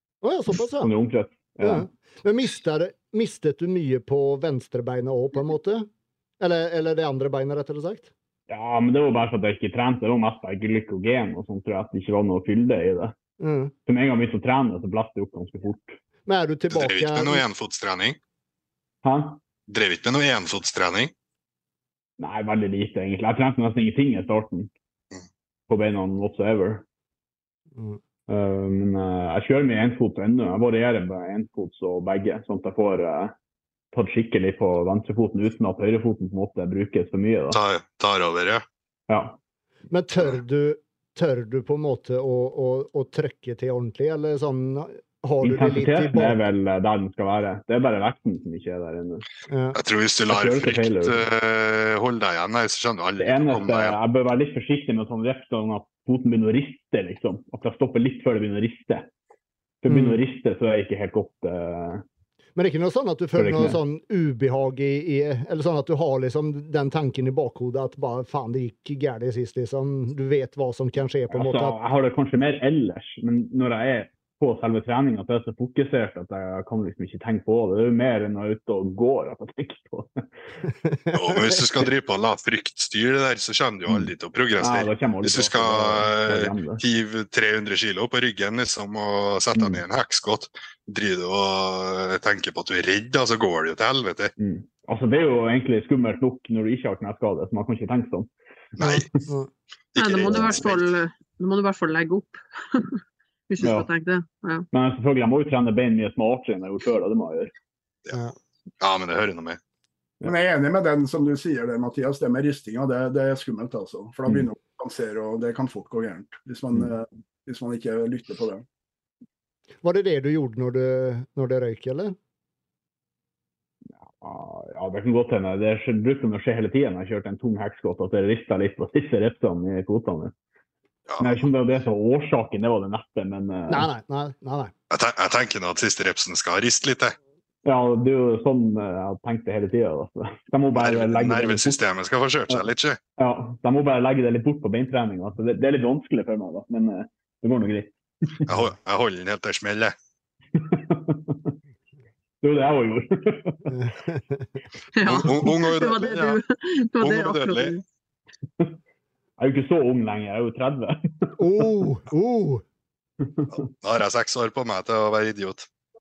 Å ja, såpass, ja. som i omkrets. ja. Ja. Men mistet, mistet du mye på venstrebeinet òg, på en måte? Eller, eller det andre beinet, rettere sagt? Ja, men det var bare for at jeg ikke trente. Det var mest bare glykogen og sånn, tror jeg, at det ikke var noe fylde i det. Mm. Så med en gang vi begynte å trene, så blåste det opp ganske fort. Men er du Du drev ikke med noe tilbake enfotstrening? Hæ? Drev ikke med noe enfotstrening? Nei, veldig lite, egentlig. Jeg trente nesten ingenting i starten Mm. på beina whatsoever. Mm. Uh, men uh, jeg kjører mye enfot ennå. Jeg varierer med enfots og begge, sånn at jeg får uh, tatt skikkelig på venstrefoten uten at høyrefoten på en måte brukes for mye. Da. Tar, tar over, ja. Ja. Men tør du, tør du på en måte å, å, å trykke til ordentlig, eller sånn Har du det litt i Intensiteten er vel uh, der den skal være. Det er bare vekten som ikke er der ennå. Ja. Jeg tror hvis du lar frykt eh, holde deg igjen, så skjønner du Det aldri å komme eneste, deg igjen. Jeg bør være litt forsiktig med sånn rep, sånn at foten begynner å riste. liksom. At jeg stopper litt før det begynner å riste. For det begynner Mm. å riste, så er det ikke helt godt. uh, Men det er ikke noe sånn at du Føler noe sånn ubehag i, i Eller sånn at du har liksom den tanken i bakhodet at bare faen, det gikk galt sist, liksom. Du vet hva som kan skje, på en altså, måte. Jeg har det kanskje mer ellers, men når jeg er på selve treninga, at jeg er så fokusert at jeg kan liksom ikke tenke på det. Det er jo mer enn når jeg er ute og går at jeg tenker på det. Jo, men hvis du skal drive på og la frykt styre det der, så kommer du jo aldri til å progressere. aldri Hvis du skal hive 300 kilo på ryggen liksom, og sette deg ned i en hekskott, driver du og tenker på at du er redd, da, så går det jo til helvete. Mm. Altså, det er jo egentlig skummelt nok når du ikke har kneskade, så man kan ikke tenke sånn. Nei, Ja. Nei, da må du i hvert fall legge opp. Hvis du Ja. skal tenke det. Ja. Men selvfølgelig, jeg må jo trene bein mye smartere enn jeg gjort før. Det må jeg gjøre. Ja, men det hører noe med. Men jeg er enig med den som du sier der, Mathias. Det med ristinga, det, det er skummelt, altså. For da Mm. begynner man å kompensere, og det kan fort gå gærent. Hvis man, Mm. eh, hvis man ikke lytter på det. Var det det du gjorde når det, når det røyk, eller? Ja, det kan godt hende. Det brukte å skje hele tiden når jeg kjørte en tung hekskott, at det rista litt på disse repsene i fotene. Ja. Jeg vet ikke om det var det som var årsaken, det var det neppe. Men uh... Nei, nei. nei, nei. Jeg, ten jeg tenker nå at siste repsen skal riste litt. jeg. ja, det er jo sånn eh, jeg har tenkt det hele tida. De må bare legge det litt bort. nervesystemet skal få kjørt seg litt. ikke? Ja, de må bare legge det litt bort på beintreninga. Altså, det, det er litt vanskelig for meg, da. men uh, det går nå greit. Jeg, hold, jeg holder den helt til smeller. det var det jeg òg gjorde. Ja. Ung- ung- ung og Det var det du det var Ung det og akkurat Jeg er jo ikke så ung lenger, jeg er jo 30. Oh, oh. Da har jeg seks år på meg til å være idiot.